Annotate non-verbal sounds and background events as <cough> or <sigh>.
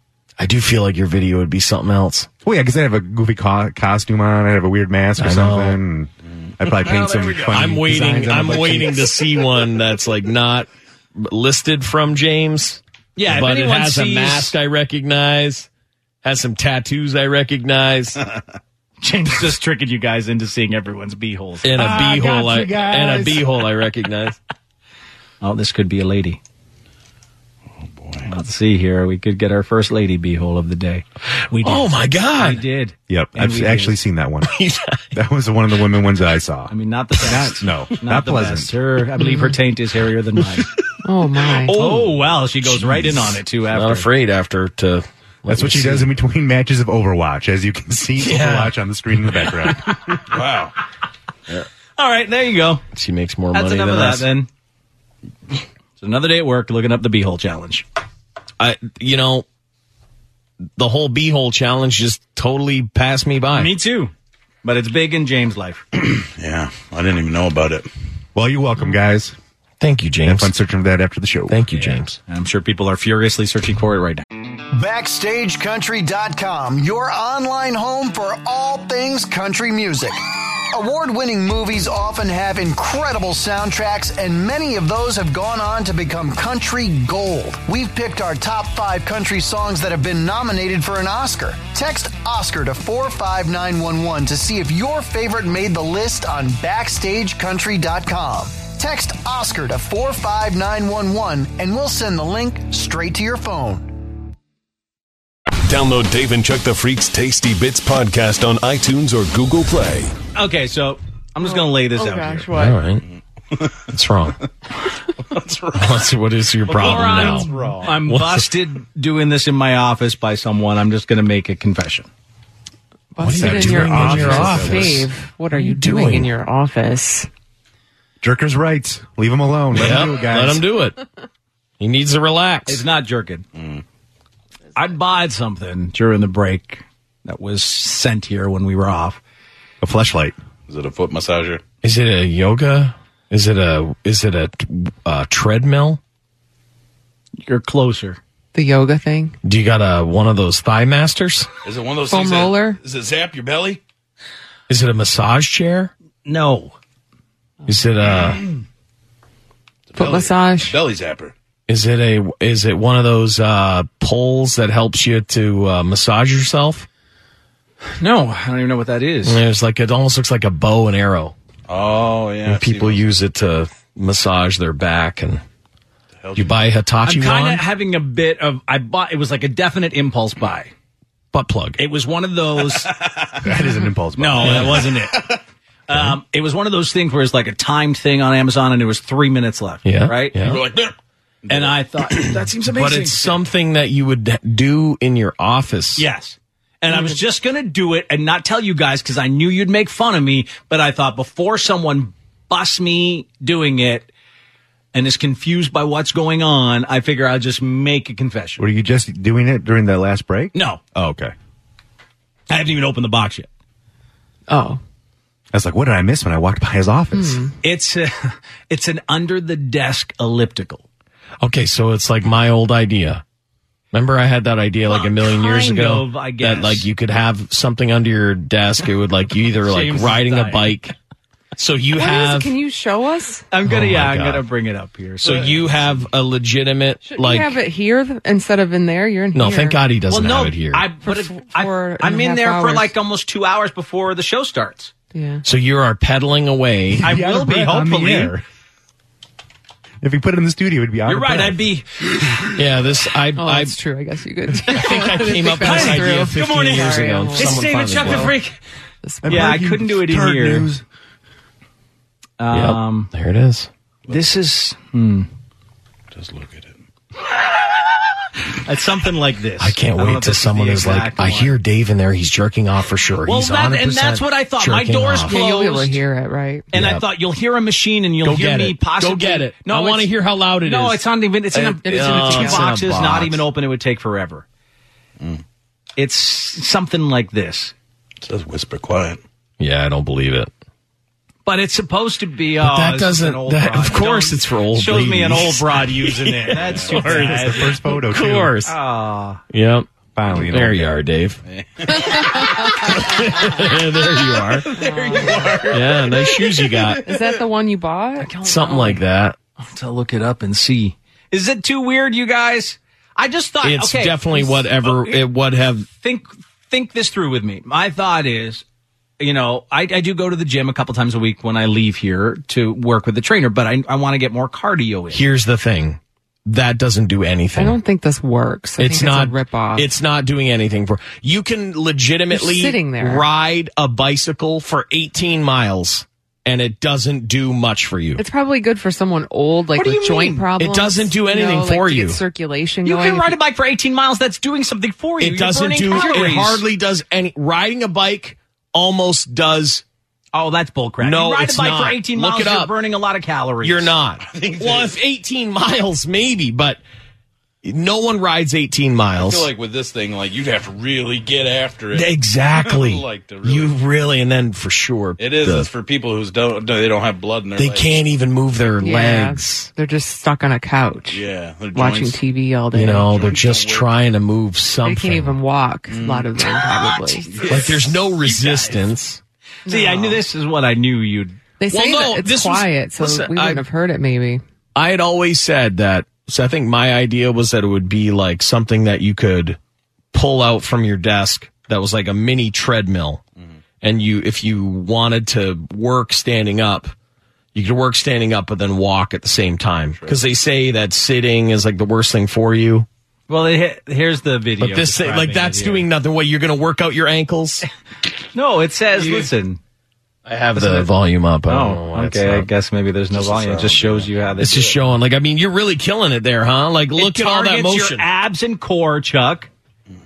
I do feel like your video would be something else. Well, yeah, because I have a goofy co- costume on. I have a weird mask or I know. something. I probably paint some funny. I'm designs waiting. on I'm my waiting to cheeks. see one that's like not listed from James. Yeah, if but it anyone has a sees- mask I recognize. Has some tattoos I recognize and James <laughs> just tricking you guys into seeing everyone's beeholes. a Ah, I got beehole I you guys. and a beehole I recognize. Oh, this could be a lady. Oh boy. Let's see here. We could get our first lady beehole of the day. We did. oh my we god! did. Yep, And I've we actually did. seen that one. <laughs> that was one of the women ones I saw. I mean, not the best. no, not, not the pleasant. Mm. best. Her, I believe her taint is hairier than <laughs> mine. Oh my. oh, well, she goes right in on it too. After Not afraid after to. That's what she does in between matches of Overwatch, as you can <laughs> see Overwatch on the screen in the background. Wow. <laughs> All right, there you go. She makes more That's money enough than of that us. then. <laughs> It's another day at work looking up the beehole challenge. I, you <laughs> know, the whole beehole challenge just totally passed me by. Me too. But it's big in James' life. Yeah, I didn't even know about it. well, you're welcome, guys. Thank you, Have James. fun searching for that after the show. Thank you, James. I'm sure people are furiously searching for it right now. <laughs> BackstageCountry.com, your online home for all things country music. Award winning movies often have incredible soundtracks, and many of those have gone on to become country gold. We've picked our top five country songs that have been nominated for an Oscar. Text Oscar to 45911 to see if your favorite made the list on BackstageCountry.com. Text Oscar to 45911 and we'll send the link straight to your phone. Download Dave and Chuck the Freak's Tasty Bits podcast on iTunes or Google Play. Okay, so I'm just going to lay this Oh, out. gosh, here. what? All right. What's wrong? What's wrong? What's, what is your problem Morons. now? I'm What's- busted doing this in my office by someone. I'm just going to make a confession. What's that in your, doing office? in your office? Dave, what are you doing, doing? in your office? Jerker's rights. Leave him alone. Let Yep, him do it, guys. Let him do it. He needs to relax. It's not jerking. I bought something during the break that was sent here when we were off. A flashlight. Is it a foot massager? Is it a yoga? Is it a is it a, uh treadmill? You're closer. The yoga thing? Do you got a one of those thigh masters? Is it one of those Foam things that- roller? Does it zap your belly? Is it a massage chair? No. Is it a It's a Foot belly- massage? Belly zapper. is it a is it one of those uh, poles that helps you to uh, massage yourself? No, I don't even know what that is. There's like it almost looks like a bow and arrow. Oh yeah. and people use it to massage their back and you buy a Hitachi I'm kind one of having a bit of. I bought. It was like a definite impulse buy. butt plug. It was one of <laughs> those. That is an impulse. buy. No, that wasn't <laughs> it. Um, it was one of those things where it's like a timed thing on Amazon, and it was three minutes left. Yeah, right. yeah. We're like, "Bleh." And I thought <clears throat> that seems amazing. but it's something that you would do in your office. yes. And Mm. I was just gonna do it and not tell you guys because I knew you'd make fun of me. But I thought before someone busts me doing it and is confused by what's going on, I figure I'll just make a confession. Were you just doing it during the last break? No, Oh, okay. I haven't even opened the box yet. Oh. I was like, what did I miss when I walked by his office? Mm. It's a, <laughs> it's an under the desk elliptical. Okay, so it's like my old idea. Remember, I had that idea like a million years kind ago. of, I That guess. like you could have something under your desk. It would like you either like <laughs> James' riding a diet. bike. So you What is have it? Can you show us? I'm Oh gonna my yeah, I'm God. gonna bring it up here. so you have a legitimate Should like you have it here th- instead of in there? You're in no. here. Thank God he doesn't well, no, have it here. I but For it- f- I, four and I'm a in half there for hours. like almost two hours before the show <laughs> starts. Yeah. so you are pedaling away. <laughs> I Be out will of be breath on the hopefully. air. If we put it in the studio, it'd be out You're of right. breath. I'd be. <laughs> yeah, this I Oh, I that's true. <laughs> I guess you <laughs> could. think I came up with this that idea through. 15 Good morning. years Sorry, ago. I'm and old. It's someone David finally Chuck did the it. Freak. I've Yeah, heard I you couldn't do it in turd here. news. Yep, Um, there it is. this is Just look at it. <laughs> it's something like this. I can't don't know wait if till this someone the is like, exact I one. hear Dave in there. He's jerking off for sure. Well, He's that- and 100% that's what I thought. My jerking door's off. yeah, you'll be able to Closed. hear it, right? And Yeah. I thought you'll hear a machine and you'll Go hear get me it. Go possibly. get it. No, I it's- wanna hear how loud it no, is. it's not even. It's in a. It- it's no, in a it's two in a boxes. Not box. even open. It would take forever. It's something like this, It says whisper quiet. Yeah, I don't believe it. but it's supposed to be. oh, that this is an doesn't- old that- broad. of course Don't- it's for old Shows me an ladies. old broad using <laughs> it. That's too That's the bad. first photo, Of too. course. Ah. Yep. Finally, an There old you guy. are, <laughs> Dave. there you are. <laughs> There you are. Yeah, nice shoes you got. Is that the one you bought? Oh, Something like that. to look it up and see. Is it too weird, you guys? I just thought It's okay, definitely whatever Okay. it would have. think think this through with me. My thought is, you know, I, I do go to the gym a couple times a week when I leave here to work with the trainer, but I, I want to get more cardio in. Here's the thing. That doesn't do anything. I don't think this works. I it's think not it's a rip off. It's not doing anything for you. Can legitimately You're sitting there. ride a bicycle for 18 miles, and it doesn't do much for you. It's probably good for someone old, like What do with you joint mean? problems. It doesn't do you know, anything like for to get you. circulation You going. can if ride a bike for 18 miles. That's doing something for you. it You're doesn't burning do. It calories. hardly does any. Riding a bike almost does. Oh, that's bullcrap. No, you ride it's a bike not. for 18 Look miles. it You're up. burning a lot of calories. You're <laughs> not. Well, if 18 miles, maybe, but no one rides 18 I miles. feel like with this thing, like you'd have to really get after it. exactly. <laughs> Like to really- you really, and then for sure, It is. the- it's for people who don't. No, they don't have blood in their. they legs. can't even move their Yeah. legs. They're just stuck on a couch, Yeah. their watching joints. TV all day. You know, they're just don't work. trying to move they something. can't even walk. A lot of them probably. like there's no resistance. See, I knew this is what I knew you'd. They say Well, no, that this it's was- quiet, so listen, we wouldn't I- have heard it. Maybe I had always said that. So I think my idea was that it would be like something that you could pull out from your desk that was like a mini treadmill. And you, if you wanted to work standing up, you could work standing up, but then walk at the same time. Cause they say that sitting is like the worst thing for you. Well, it, here's the video. But this thing, like describing that's it here. doing nothing. What you're going to work out your ankles? <laughs> No, it says, listen. I have Isn't the it- volume up. I don't know Oh, why it's okay. I not. guess maybe there's no volume. It just shows you how It's this. just showing. Like I mean, you're really killing it there, huh? Like look at all that motion. Your abs and core, Chuck.